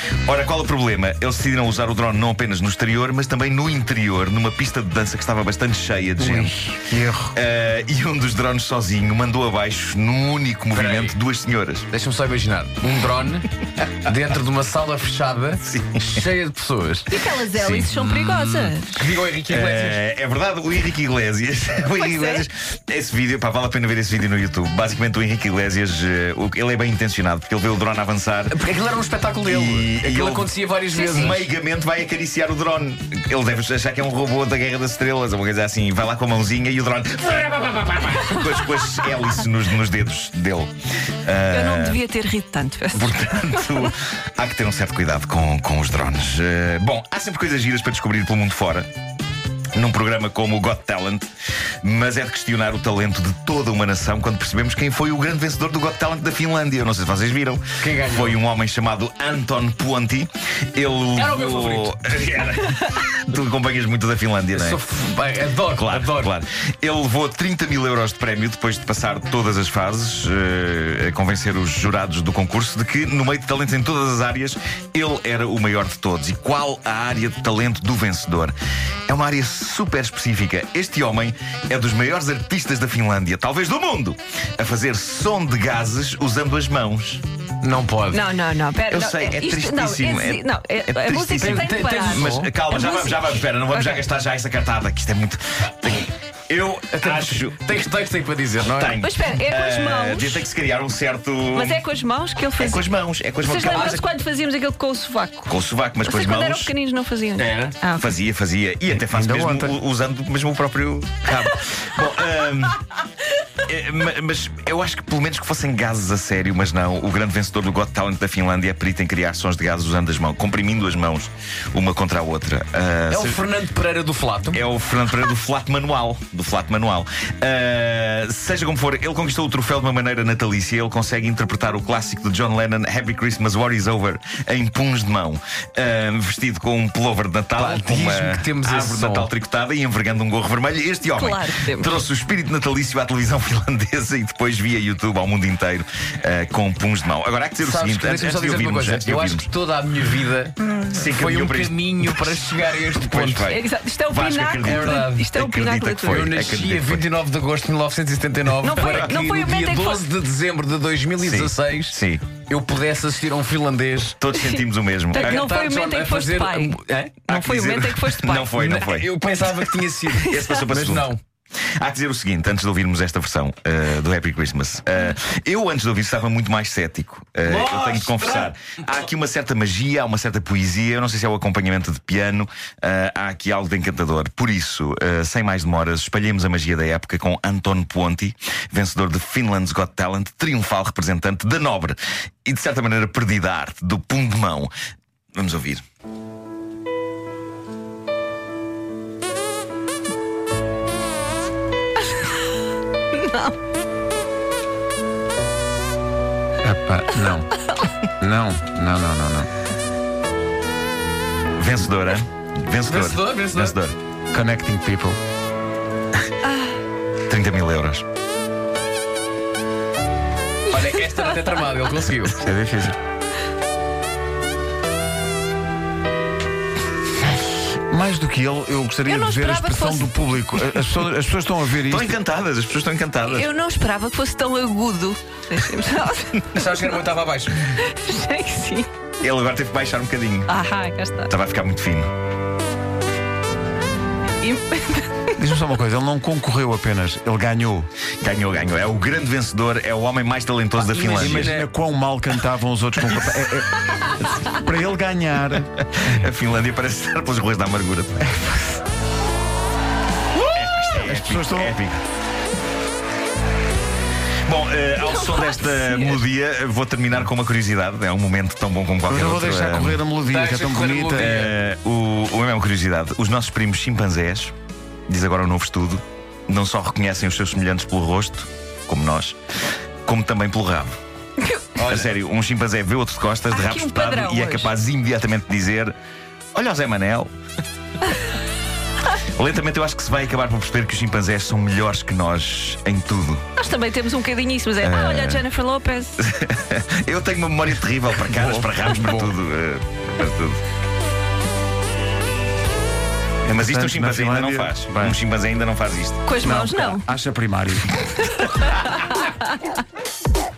Ora, qual é o problema? Eles decidiram usar o drone não apenas no exterior, mas também no interior, numa pista de dança que estava bastante cheia de gente. Que erro. Ah, e um dos drones sozinho mandou abaixo, num único movimento, aí. duas senhoras. Deixa-me só imaginar. Um drone dentro de uma sala fechada, cheia de pessoas. E aquelas hélices são perigosas. Que digam Henrique Iglesias. Eh, é verdade, o Henrique Iglesias. O Henrique é. Iglesias. Esse vídeo, pá, vale a pena ver esse vídeo no YouTube. Basicamente, o Henrique Iglesias, eh, o- ele é bem intencionado, porque ele vê o drone avançar. É Porque aquilo era um espetáculo dele. E- e aquilo ele- acontecia várias vezes. Meigamente vai acariciar o drone. Ele deve achar que é um robô da Guerra das Estrelas, ou uma coisa assim. Vai lá com a mãozinha e o drone. com, as, com as hélices nos, nos dedos dele. Ah, Eu não devia ter rido tanto. Portanto, há que ter um certo cuidado com, com os drones. Eh, bom, há sempre coisas giras para descobrir pelo mundo fora. Num programa como o Got Talent, mas é de questionar o talento de toda uma nação quando percebemos quem foi o grande vencedor do Got Talent da Finlândia. Eu não sei se vocês viram. Quem ganhou? Foi um homem chamado Anton Puanti. Ele. Era o meu levou- Era. tu acompanhas muito da Finlândia, não é? Sou f- bem, adoro, Claro, adoro. claro. Ele levou 30 mil euros de prémio depois de passar todas as fases, eh, a convencer os jurados do concurso de que, no meio de talentos em todas as áreas, ele era o maior de todos. E qual a área de talento do vencedor? É uma área super específica. Este homem é dos maiores artistas da Finlândia, talvez do mundo, a fazer som de gases usando as mãos. Não pode. Não, não, não. Pera, Eu não, sei, é tristíssimo, Não, esse- é- não é- é a tristíssimo. música tem Tem- que tem- parar. tens- Mas Bom. calma, Ah, A já vamos, música- já vamos, espera, não vamos já Ok. gastar já essa cartada, que isto é muito. Eu acho. Tens texto aí para dizer, não é? Tenho. Mas espera, é com as Eh, mãos? Devia ter que se criar um certo. Mas é com as mãos que ele É fez. com as mãos, é com as mãos. Vocês lembram-se Mas- quando fazíamos aquele com o sovaco? Com o sovaco, mas com as Vocês quando eram mãos. É. pequeninos não faziam? Era. Ah, ok. Fazia, fazia. E até faço Ainda mesmo ontem. u- usando mesmo o próprio rabo. Bom, ahm, eh, ma- mas eu acho que pelo menos que fossem gases a sério, mas não. O grande vencedor do Got Talent da Finlândia é perito em criar sons de gases usando as mãos, comprimindo as mãos uma contra a outra. Ah, É o se- Fernando Pereira do Flato. É o Fernando Pereira do flat manual. Do flat manual. Uh, seja como for, ele conquistou o troféu de uma maneira natalícia. Ele consegue interpretar o clássico de John Lennon, Happy Christmas, War is Over, em punhos de mão. Uh, vestido com um pullover de Natal, Pá, com uma diz-me que temos esse árvore de som. Natal tricotada e envergando um gorro vermelho. Este homem Claro que temos. trouxe o espírito natalício à televisão finlandesa e depois via YouTube ao mundo inteiro eh, com puns de mão. Agora há que dizer o Sabes seguinte: que antes, deixa-me só antes de dizer uma ouvirmos, coisa. antes de Eu acho ouvirmos, que toda a minha vida foi Sim, caminhou um para isto. caminho para chegar a este Pois ponto. vai. É, exato. Isto é o Vasco, pináculo. acredita. da tua- Isto é o Acredita pináculo da que tua foi. Eu vida. nasci acredito a que foi. 29 de agosto de 1979 Não foi- para que não foi o no momento dia em que 12 de dezembro de 2016 Sim. eu pudesse assistir a um finlandês todos sentimos o mesmo. Portanto, Agora- não foi o Tarde, momento em John, que a foste fazer- um- pai. Hã? há Não foi o dizer- momento em que foste pai. Não foi, não foi. Eu pensava que tinha sido. Esse passou para Mas segundo. não. Há que dizer o seguinte, antes de ouvirmos esta versão uh, do Happy Christmas, uh, eu antes de ouvir estava muito mais cético. Uh, eu tenho de confessar. Há aqui uma certa magia, há uma certa poesia, eu não sei se é o acompanhamento de piano, uh, há aqui algo de encantador. Por isso, uh, sem mais demoras, espalhemos a magia da época com Anton Ponti, vencedor de Finland's Got Talent, triunfal representante da nobre e de certa maneira perdida arte, do pum de mão. Vamos ouvir. Epá, não. Não, não, não, não, não. Vencedora. Vencedor. Vencedor, vencedor. Vencedor. Connecting people. 30 mil euros. Olha, esta era até tramada, ele conseguiu. É difícil. Mais do que ele, eu gostaria Eu não de ver a esperava que expressão fosse- do público. As pessoas, as pessoas estão a ver Estão isto. encantadas, as pessoas estão encantadas. Eu não esperava que fosse tão agudo. Achei Sabes que era muito abaixo. que sim. Ele agora teve que baixar um bocadinho. Ah, cá está. Estava a ficar muito fino. E- Então, Diz-me só uma coisa, ele não concorreu apenas, ele ganhou. Ganhou, ganhou. É o grande vencedor, é o homem mais talentoso da Finlândia. Ah, Imagina quão mal cantavam os outros com é, é- Para ele ganhar. A Finlândia parece estar pelas ruas da amargura. Uh! As As pessoas estão- Bom, eh, ao som desta melodia, eh, vou terminar com uma curiosidade. É um momento tão bom como Eu qualquer não vou outro. deixar Eh, correr a melodia, que é Tá, deixa tão correr a bonita. melodia. Eh, o, o, é uma curiosidade: os nossos primos chimpanzés, diz agora um novo estudo, não só reconhecem os seus semelhantes pelo rosto, como nós, como também pelo rabo. A sério, um chimpanzé vê outro de costas, de Há rabo aqui um espetado padrão e é hoje. capaz imediatamente de dizer: Olha o Zé Manel. Lentamente eu acho que se vai acabar por perceber que os chimpanzés são melhores que nós em tudo. Nós também temos um bocadinho isso, mas é. Ah, olha, a Jennifer Lopez. Eu tenho uma memória terrível para caras, para ramos, para Bom. tudo. eh, Para tudo. É, Mas isto um Portanto, chimpanzé na ainda não Finlândia- faz. Bem. Um chimpanzé ainda não faz isto. Com as mãos, não. Acha primário.